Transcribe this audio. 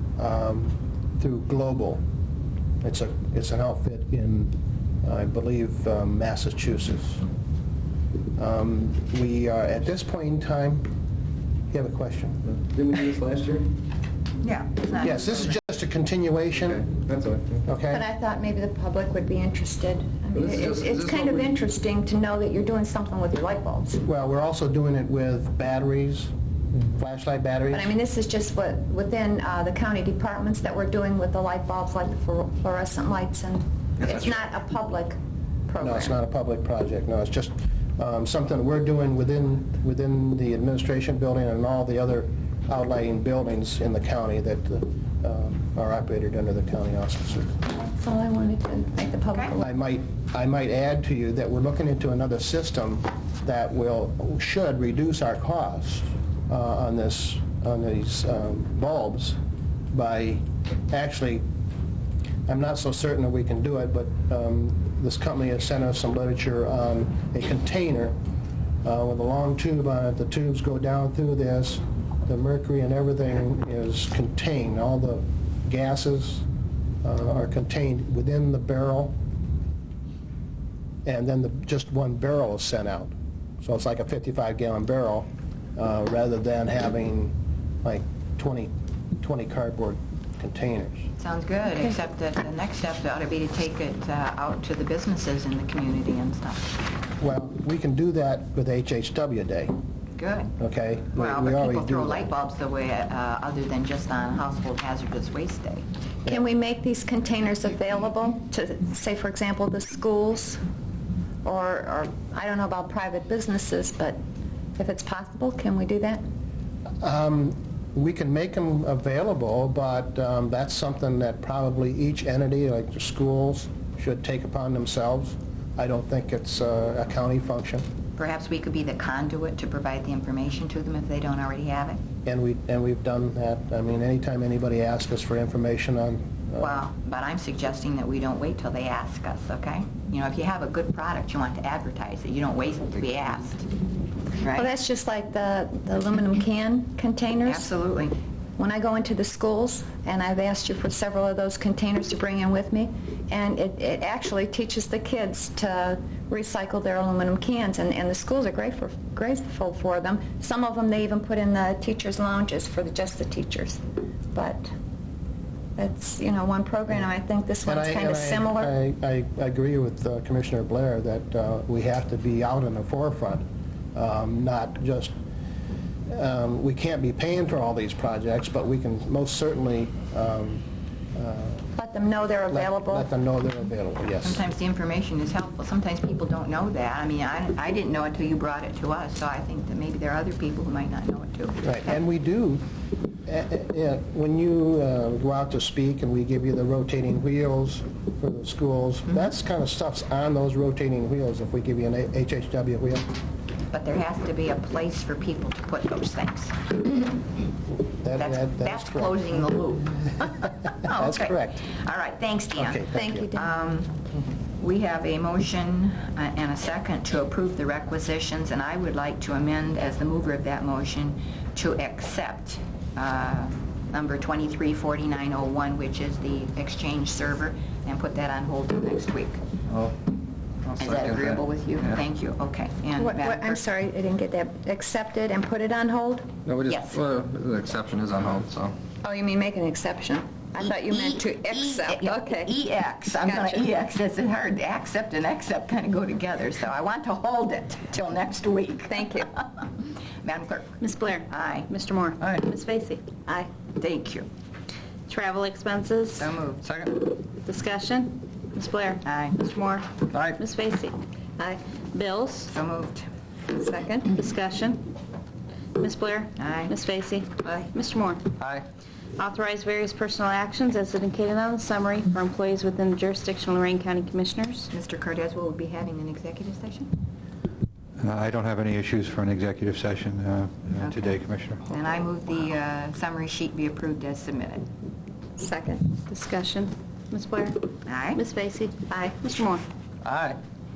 um, through Global. It's a, it's an outfit in, I believe, um, Massachusetts. Um, We are, at this point in time, you have a question? Didn't we do this last year? Yeah. it's not- Yes, this is just a Okay, continuation, that's all. right. But okay? I thought maybe the public would be interested. I mean, This is It's just- it's this is kind what of we- interesting to know that you're doing something with your light bulbs. Well, we're also doing it with batteries, flashlight batteries. But I mean, this is just what, within uh, the county departments that we're doing with the light bulbs, like the fluor- fluorescent lights, and it's not a public program. No, it's not a public project, no, it's just um, something that we're doing within, within the administration building and all the other outlying buildings in the county that um, are operated under the county auspices. That's all I wanted to make the public Okay. aware. I might, I might add to you that we're looking into another system that will, should reduce our costs uh, on this, on these um, bulbs by, actually, I'm not so certain that we can do it, but um, this company has sent us some literature on a container uh, with a long tube on it. The tubes go down through this, the mercury and everything is contained, all the gases uh, are contained within the barrel and then the, just one barrel is sent out. So it's like a 55-gallon barrel, uh, rather than having like 20, 20 cardboard containers. Sounds good, except that the next step ought to be to take it uh, out to the businesses in the community and stuff. Well, we can do that with HHW Day, Good. okay? We- Well, we but already people throw do that. light bulbs away, uh, other than just on household hazardous waste day. Can we make these containers available to, say, for example, the schools? Or, or, I don't know about private businesses, but if it's possible, can we do that? Um, We can make them available, but um, that's something that probably each entity, like the schools, should take upon themselves. I don't think it's uh, a county function, Perhaps we could be the conduit to provide the information to them if they don't already have it. and we, and we've done that. I mean, anytime anybody asks us for information on uh, Well, but I'm suggesting that we don't wait till they ask us, okay? You know, if you have a good product, you want to advertise it, you don't wait to be asked, Well, right? Oh, that's just like the the aluminum can containers. Absolutely. When I go into the schools, and I've asked you for several of those containers to bring in with me, and it it actually teaches the kids to recycle their aluminum cans, and and the schools are grateful grateful for them. Some of them, they even put in the teachers' lounges for the- just the teachers. But that's, you know, one program, I think this And one's I- kind of and I- similar. I, I agree with uh, Commissioner Blair that uh, we have to be out in the forefront, um, not just, um, we can't be paying for all these projects, but we can most certainly um, Let them know they're let available. let them know they're available, yes. Sometimes the information is helpful. Sometimes people don't know that. I mean, I, I didn't know it till you brought it to us, so I think that maybe there are other people who might not know it too. Right, and we do, eh, eh, eh, when you uh, go out to speak and we give you the rotating wheels for the schools, Mm-hmm. that's kind of stuff's on those rotating wheels if we give you an HHW wheel. But there has to be a place for people to put those things. That- That's, that- that is that's correct. closing Oh, the loop. That's correct. All right, thanks, Okay, Dan. Um, Thank you, Dan. We have a motion uh, and a second to approve the requisitions, and I would like to amend as the mover of that motion to accept uh, number 234901, which is the exchange server, and put that on hold till next week. I'll- I'll Is second that agreeable with you? Yeah. Thank you, okay. And What- Madam what- I'm Clerk? sorry, I didn't get that. Accepted and put it on hold? No, we Yes. just, well, the exception is on hold, so. Oh, you mean make an exception? I thought you meant to accept, E- okay. EX, I'm going Gotcha. to EX, it's hard, accept and accept kind of go together, so I want to hold it till next week. Thank you. Madam Clerk? Ms. Blair? Aye. Mr. Moore? Aye. Ms. Vacy? Aye. Thank you. Travel expenses? So moved. Second. Discussion? Ms. Blair? Aye. Mr. Moore? Aye. Ms. Vacy? Aye. Bills? So moved. Second? Discussion? Ms. Blair? Aye. Ms. Vacy? Aye. Mr. Moore? Aye. Authorize various personal actions as indicated on the summary for employees within the jurisdiction of Lorraine County Commissioners. Mr. Cardezza will be having an executive session, Uh, I don't have any issues for an executive session uh, uh, Okay. today, Commissioner. and I move the uh, summary sheet be approved as submitted. Second. Discussion? Ms. Blair? Aye. Ms. Vacy? Aye. Mr. Moore? Aye.